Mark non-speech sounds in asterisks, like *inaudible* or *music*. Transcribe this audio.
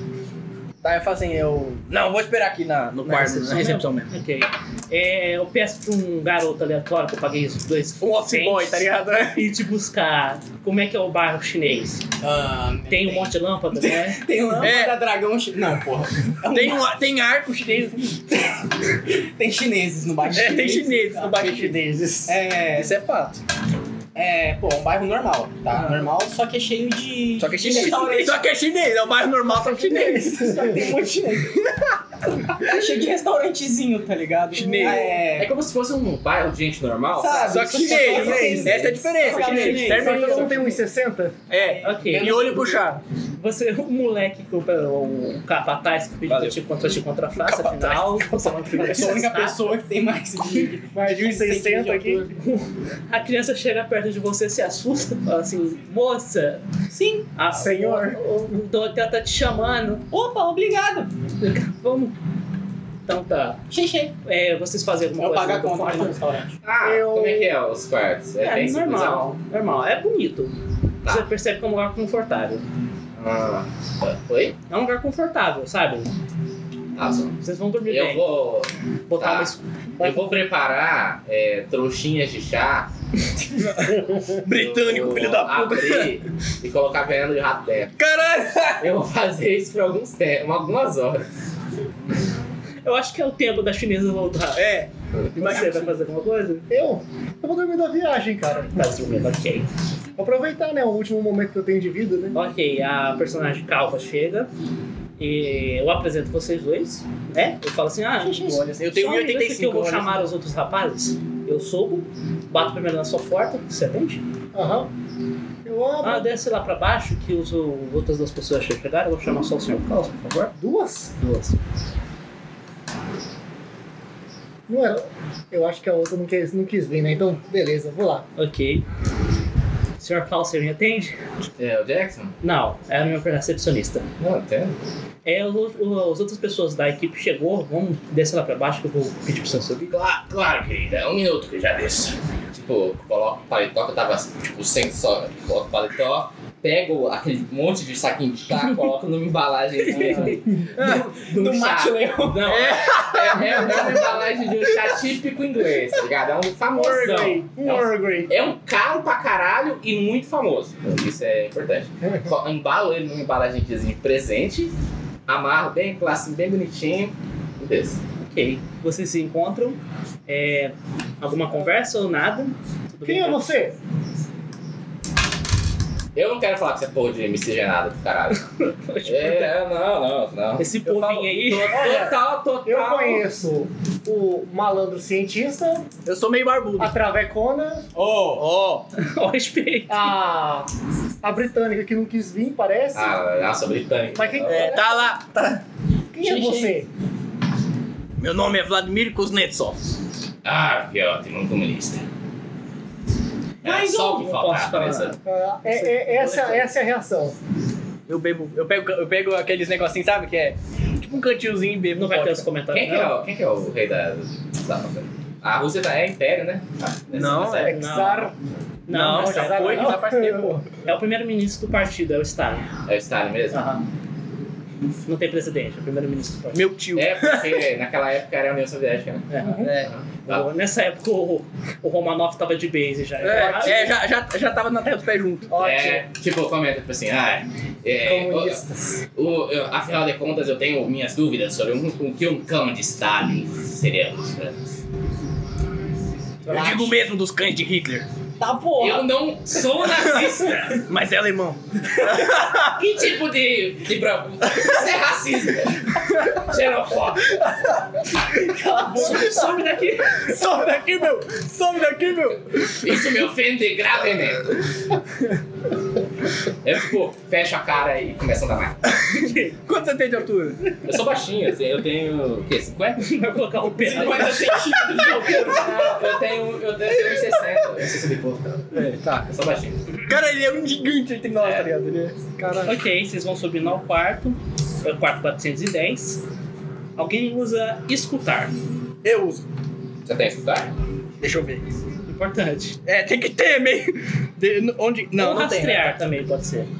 Tá, eu falo assim, eu... Não, eu vou esperar aqui na, no Na quarto, né? recepção na recepção mesmo. Ok. É, eu peço pra um garoto aleatório que eu paguei os dois. Um office boy, cents tá ligado? E te buscar como é que é o bairro chinês. Tem um monte de lâmpada, né? *laughs* Tem lâmpada, Ah, É. dragão... chi- Não, porra. Tem, um, tem arco chinês. assim. Tem chineses no bairro É, tem chinês. chineses no bairro chineses. É, Isso é fato. é, pô, um bairro normal, tá? Normal, só que é cheio de... Ah. Só que é de chinês. restaurante. Só que é chinês, é o bairro normal, só que é chinês. Só que tem um monte de *laughs* chinês. tá cheio de restaurantezinho, tá ligado? Chinês. É, É como se fosse um bairro de gente normal. sabe? Só que chinês. chinês. Essa é a diferença, Só que chinês. chinês. Só Serve que então, não tem 1,60? É. Ok. E olho puxado. Você, o um moleque, que o, o capataz que pediu pra te contra te contrafaça, afinal. Você não *laughs* Eu *laughs* sou a tá? única pessoa que tem mais de... Mais de 1,60 aqui. A criança chega perto de você, se assusta, fala assim: moça. Sim. A, Senhor. O, o, o hotel tá te chamando. Opa, obrigado. *laughs* Vamos. Então tá. Xixi. É, vocês fazem alguma Eu coisa? pago a com conta no fome? restaurante. Ah, Eu- como é que é os quartos? É, bem normal, normal. É bonito. Tá. Você percebe que é um lugar confortável. simplesão? Ah, oi? É um lugar confortável, sabe? Ah, só. Vocês vão dormir eu bem. vou. Botar tá. uma es- Eu vou preparar é, trouxinhas de chá. Eu Britânico, vou filho da puta. Abrir e colocar veneno de rato dentro. Caralho. Eu vou fazer isso por alguns tempos, algumas horas. Eu acho que é o tempo da chinesa voltar. *laughs* É. Você vai fazer alguma coisa? Eu? Eu vou dormir da viagem, cara. Tá dormindo, ok. Vou aproveitar, né? O último momento que eu tenho de vida, né? Ok, a personagem calva chega e eu apresento vocês dois, né? Eu falo assim, ah, Eu tenho só um minuto que 1,85 eu vou olhos. chamar os outros rapazes. Eu subo, bato primeiro na sua porta, você atende? Aham. Eu abro Ah, desce lá pra baixo que os o- outras duas pessoas já chegaram. Eu vou chamar só o senhor Klaus, por favor. duas? Duas. Não era. Eu acho que a outra não quis, não quis vir, né? Então, beleza, vou lá. Ok. Senhor Klaus, você me atende? É, o Jackson? Não, era meu recepcionista. Não, até. É, o, o- as outras pessoas da equipe chegou, vamos descer lá pra baixo que eu vou pedir pro senhor subir. Claro, claro, querida. É um minuto que eu já desço. Tipo, coloco o paletó, que eu tava tipo, sem só. Coloco o paletó, pego aquele monte de saquinho de chá, coloco numa embalagem de um, Do Mate chá. Leão. Não, é, é, é uma embalagem de um chá típico inglês, tá ligado? É um famosão. Orgrey. Um É um Orgrey. É um caro pra caralho e muito famoso. Isso é importante. Co- Embalo ele numa embalagem de presente, amarro bem clássico, bem bonitinho. e desço. Ok. Vocês se encontram? É, alguma conversa ou nada? Tudo Quem bem? é você? Eu não quero falar que você é porra de miscigenado do caralho. é, não, não, não. Esse Eu falo- povinho aí. Tô- Total, Eu total. conheço o malandro cientista, Eu sou meio barbudo. a travecona, Ô, Ó. Ó, respeito. a. a britânica que não quis vir, parece. Ah, nossa, britânico. Mas quem- É, tá lá. Tá. Quem é você? Meu nome é Vladimir Kuznetsov. Ah, que ótimo, um comunista. Era Mas só eu o que não faltava, posso falar né, sabe? Ah, é- é- essa, essa é a reação. Eu bebo, eu pego, eu pego aqueles negocinhos, sabe? Que é tipo um cantilzinho e bebo. Não vai ter vodka. os comentários. Quem que, é o, quem que é o rei da... da a Rússia tá, é império, né? Não, Nessa- é- É Não. Czar. Não, Não, não, já já foi, não. já faz tempo. É o primeiro-ministro do partido, é o Stalin. É o Stalin mesmo? Não tem presidente, é o primeiro-ministro do partido. Meu tio. É, porque naquela época era a União Soviética, né? É. É. Tá. O- Nessa época o, o Romanov tava de base já. É, é, já, já, já tava na terra dos pés junto. É, tipo, comenta, tipo assim, ah, é, Comunistas. o- o- eu- afinal de contas eu tenho minhas dúvidas sobre um- o que um cão de Stalin seria. né? Eu digo mesmo dos cães de Hitler. Tá porra. Eu não sou nazista. Mas é alemão. que tipo de, de branco? Isso é racismo. Xenofóbico. Some daqui. Some daqui, meu! Some daqui, meu! Isso me ofende gravemente. Eu, tipo, fecho a cara e começo a andar mais. Quanto você tem de altura? Eu sou baixinho, assim, eu tenho. O quê? 50? *laughs* Vai colocar o pé. 50 centímetros de altura. Eu tenho. Eu tenho 60. 60 e pouco. É, tá. Eu sou baixinho. Cara, ele é um gigante, ele tem nove, É. tá ligado? Ele é... Caralho. Ok, vocês vão subindo ao quarto. É o quarto 410. Alguém usa escutar. Eu uso. Você tem que escutar? Deixa eu ver. Importante. É, tem que ter, meio. De- onde. Não, Ou não tem. rastrear também pode ser.